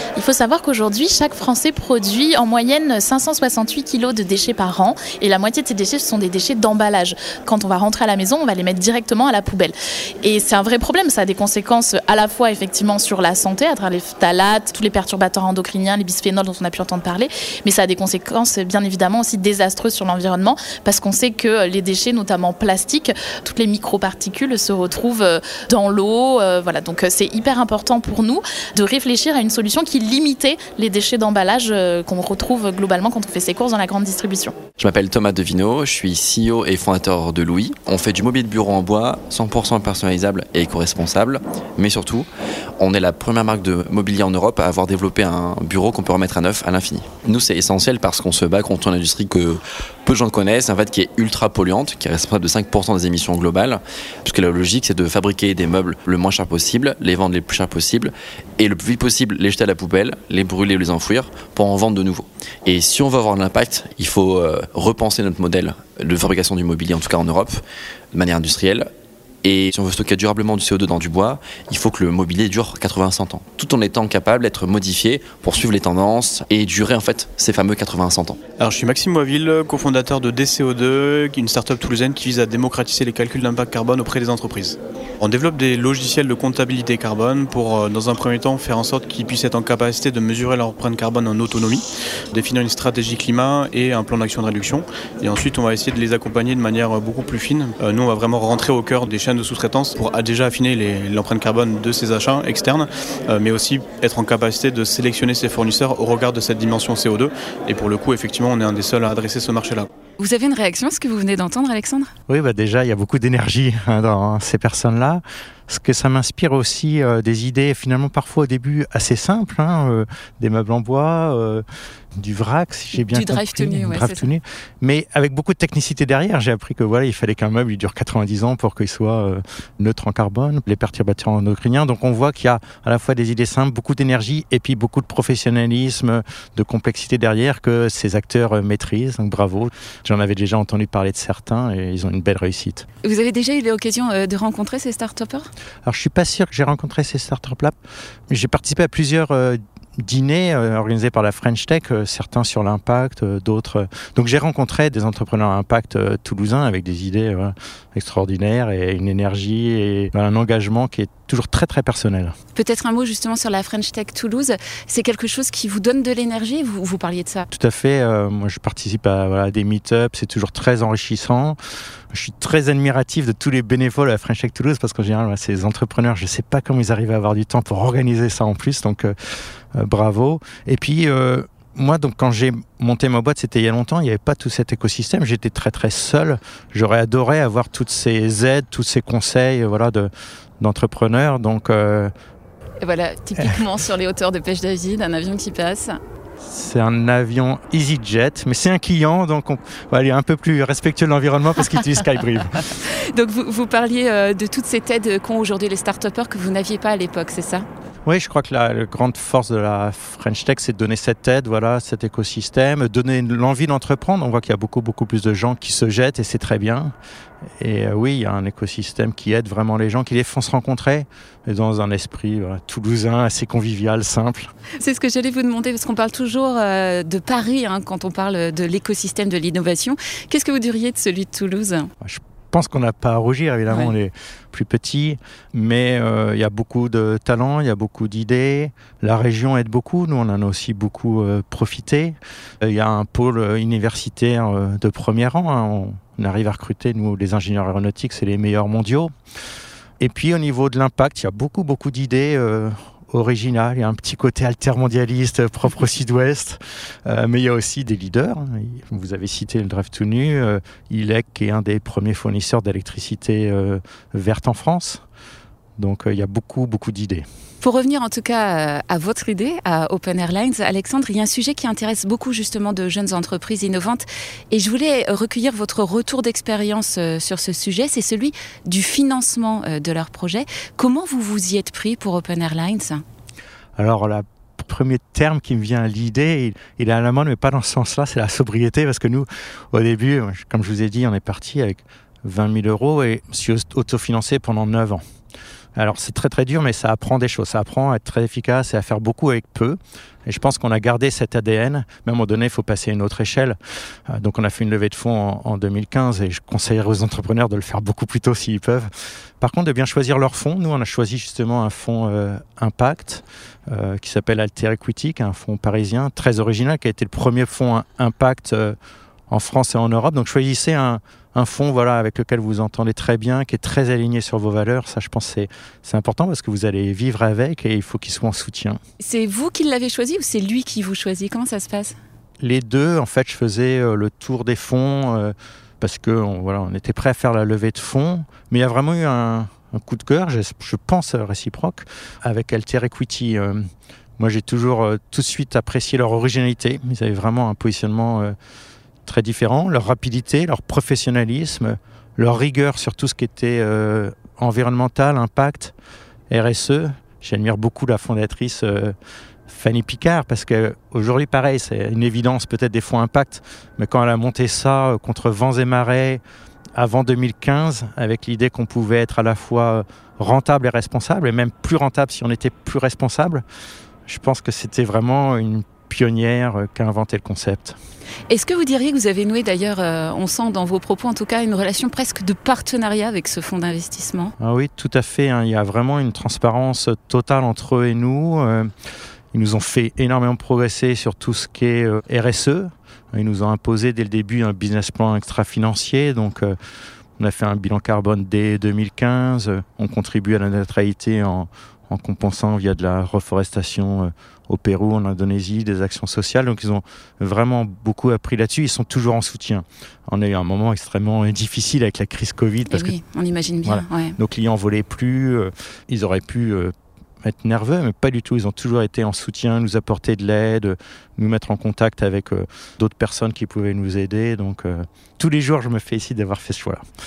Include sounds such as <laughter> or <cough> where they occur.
Il faut savoir qu'aujourd'hui, chaque Français produit en moyenne 568 kg de déchets par an et la moitié de ces déchets, ce sont des déchets d'emballage quand on va rentrer à la maison, on va les mettre directement à la poubelle. Et c'est un vrai problème, ça a des conséquences à la fois effectivement sur la santé, à travers les phtalates, tous les perturbateurs endocriniens, les bisphénols dont on a pu entendre parler, mais ça a des conséquences bien évidemment aussi désastreuses sur l'environnement parce qu'on sait que les déchets, notamment plastiques, toutes les microparticules se retrouvent euh, dans l'eau. Euh, voilà, donc euh, c'est hyper important pour nous de réfléchir à une solution qui limitait les déchets d'emballage qu'on retrouve globalement quand on fait ses courses dans la grande distribution. Je m'appelle Thomas Devino, je suis CEO et fondateur de Louis. On fait du mobilier de bureau en bois, 100% personnalisable et éco-responsable. Mais surtout, on est la première marque de mobilier en Europe à avoir développé un bureau qu'on peut remettre à neuf à l'infini. Nous, c'est essentiel parce qu'on se bat contre une industrie que peu de gens connaissent, en fait, qui est ultra polluante, qui est responsable de 5% des émissions globales. Puisque la logique, c'est de fabriquer des meubles le moins cher possible, les vendre les plus chers possible, et le plus vite possible les jeter à la poubelle, les brûler ou les enfouir pour en vendre de nouveau. Et si on veut avoir de l'impact, il faut euh, repenser notre modèle de fabrication du mobilier, en tout cas en Europe, de manière industrielle, et si on veut stocker durablement du CO2 dans du bois, il faut que le mobilier dure 80-100 ans, tout en étant capable d'être modifié pour suivre les tendances et durer en fait ces fameux 80-100 ans. Alors je suis Maxime Moiville, cofondateur de DCO2, une startup toulousaine qui vise à démocratiser les calculs d'impact carbone auprès des entreprises. On développe des logiciels de comptabilité carbone pour, euh, dans un premier temps, faire en sorte qu'ils puissent être en capacité de mesurer leur empreinte carbone en autonomie, définir une stratégie climat et un plan d'action de réduction. Et ensuite, on va essayer de les accompagner de manière beaucoup plus fine. Euh, nous, on va vraiment rentrer au cœur des chaînes de sous-traitance pour déjà affiner l'empreinte carbone de ces achats externes, euh, mais aussi être en capacité de sélectionner ses fournisseurs au regard de cette dimension CO2. Et pour le coup, effectivement, on est un des seuls à adresser ce marché-là. Vous avez une réaction à ce que vous venez d'entendre, Alexandre? Oui, bah déjà, il y a beaucoup d'énergie hein, dans ces personnes-là. Ce que ça m'inspire aussi euh, des idées finalement parfois au début assez simples, hein, euh, des meubles en bois, euh, du vrac, si j'ai bien du compris. drive tuné, ouais, drive tuné. mais avec beaucoup de technicité derrière. J'ai appris que voilà, il fallait qu'un meuble il dure 90 ans pour qu'il soit neutre en carbone, les perturbateurs endocriniens. Donc on voit qu'il y a à la fois des idées simples, beaucoup d'énergie et puis beaucoup de professionnalisme, de complexité derrière que ces acteurs maîtrisent. Donc bravo. J'en avais déjà entendu parler de certains et ils ont une belle réussite. Vous avez déjà eu l'occasion de rencontrer ces start-upers? Alors, je suis pas sûr que j'ai rencontré ces startups-là. J'ai participé à plusieurs euh, dîners euh, organisés par la French Tech, euh, certains sur l'impact, d'autres. Donc, j'ai rencontré des entrepreneurs à impact toulousains avec des idées extraordinaires et une énergie et un engagement qui est toujours très très personnel. Peut-être un mot justement sur la French Tech Toulouse. C'est quelque chose qui vous donne de l'énergie vous, vous parliez de ça. Tout à fait. euh, moi, je participe à voilà, des meet-ups. C'est toujours très enrichissant. Je suis très admiratif de tous les bénévoles à la French Tech Toulouse parce qu'en général, voilà, ces entrepreneurs, je ne sais pas comment ils arrivent à avoir du temps pour organiser ça en plus. Donc, euh, euh, bravo. Et puis, moi, donc, quand j'ai monté ma boîte, c'était il y a longtemps, il n'y avait pas tout cet écosystème. J'étais très, très seul. J'aurais adoré avoir toutes ces aides, tous ces conseils voilà, de, d'entrepreneurs. Donc, euh, Et voilà, typiquement sur les hauteurs de Pêche David, un avion qui passe. C'est un avion EasyJet, mais c'est un client, donc on va aller un peu plus respectueux de l'environnement parce qu'il utilise <laughs> Skybrief. Donc vous, vous parliez euh, de toute cette aide qu'ont aujourd'hui les start-upers que vous n'aviez pas à l'époque, c'est ça? Oui, je crois que la, la grande force de la French Tech, c'est de donner cette aide, voilà, cet écosystème, donner l'envie d'entreprendre. On voit qu'il y a beaucoup, beaucoup plus de gens qui se jettent et c'est très bien. Et euh, oui, il y a un écosystème qui aide vraiment les gens, qui les font se rencontrer et dans un esprit voilà, toulousain, assez convivial, simple. C'est ce que j'allais vous demander, parce qu'on parle toujours euh, de Paris hein, quand on parle de l'écosystème de l'innovation. Qu'est-ce que vous diriez de celui de Toulouse? Je pense qu'on n'a pas à rougir, évidemment, Ouais. on est plus petit, mais euh, il y a beaucoup de talents, il y a beaucoup d'idées. La région aide beaucoup, nous on en a aussi beaucoup euh, profité. Euh, Il y a un pôle universitaire de premier rang, hein. on, on arrive à recruter, nous les ingénieurs aéronautiques, c'est les meilleurs mondiaux. Et puis au niveau de l'impact, il y a beaucoup, beaucoup d'idées. euh, originales. Il y a un petit côté altermondialiste euh, propre au sud-ouest, Euh, mais il y a aussi des leaders. Vous avez cité le Drive to Nu, euh, ILEC qui est un des premiers fournisseurs d'électricité verte en France. Donc euh, il y a beaucoup, beaucoup d'idées. Pour revenir en tout cas euh, à votre idée, à Open Airlines, Alexandre, il y a un sujet qui intéresse beaucoup justement de jeunes entreprises innovantes et je voulais recueillir votre retour d'expérience euh, sur ce sujet, c'est celui du financement euh, de leur projet. Comment vous vous y êtes pris pour Open Airlines? Alors le premier terme qui me vient à l'idée, il, il est à la mode, mais pas dans ce sens-là, c'est la sobriété, parce que nous, au début, comme je vous ai dit, on est parti avec 20 000 euros et je suis autofinancé pendant 9 ans. Alors c'est très très dur, mais ça apprend des choses. Ça apprend à être très efficace et à faire beaucoup avec peu. Et je pense qu'on a gardé cet ADN. Mais à un moment donné, il faut passer à une autre échelle. Euh, donc on a fait une levée de fonds en, en 2015 et je conseillerais aux entrepreneurs de le faire beaucoup plus tôt s'ils peuvent. Par contre, de bien choisir leur fonds. Nous, on a choisi justement un fonds euh, impact euh, qui s'appelle Alter Equity, qui est un fonds parisien très original, qui a été le premier fonds impact euh, en France et en Europe. Donc choisissez un, un fonds voilà, avec lequel vous vous entendez très bien, qui est très aligné sur vos valeurs. Ça, je pense, c'est, important parce que vous allez vivre avec et il faut qu'il soit en soutien. C'est vous qui l'avez choisi ou c'est lui qui vous choisit? Comment ça se passe? Les deux, en fait, je faisais euh, le tour des fonds euh, parce que on, voilà, on était prêt à faire la levée de fonds. Mais il y a vraiment eu un, un coup de cœur, je, je pense euh, réciproque, avec Alter Equity. Euh, moi, j'ai toujours euh, tout de suite apprécié leur originalité. Ils avaient vraiment un positionnement très différent, leur rapidité, leur professionnalisme, leur rigueur sur tout ce qui était euh, environnemental, impact, RSE. J'admire beaucoup la fondatrice euh, Fanny Picard parce qu'aujourd'hui, pareil, c'est une évidence peut-être des fonds impact, mais quand elle a monté ça euh, contre vents et marées avant 2015, avec l'idée qu'on pouvait être à la fois rentable et responsable, et même plus rentable si on était plus responsable, je pense que c'était vraiment une pionnière euh, qui a inventé le concept. Est-ce que vous diriez que vous avez noué d'ailleurs, euh, on sent dans vos propos en tout cas, une relation presque de partenariat avec ce fonds d'investissement? Ah oui, tout à fait. hein. Il y a vraiment une transparence totale entre eux et nous. Euh, Ils nous ont fait énormément progresser sur tout ce qui est euh, RSE. Ils nous ont imposé dès le début un business plan extra-financier. Donc, on a fait un bilan carbone dès 2015. Euh, On contribue à la neutralité en, en compensant via de la reforestation au Pérou, en Indonésie, des actions sociales. Donc ils ont vraiment beaucoup appris là-dessus. Ils sont toujours en soutien. On a eu un moment extrêmement difficile avec la crise Covid parce Eh oui, on imagine bien. Voilà. ouais. que nos clients volaient plus. euh, Ils auraient pu euh, être nerveux, mais pas du tout. Ils ont toujours été en soutien, nous apporter de l'aide, nous mettre en contact avec euh, d'autres personnes qui pouvaient nous aider. Donc euh, tous les jours, je me félicite d'avoir fait ce choix-là.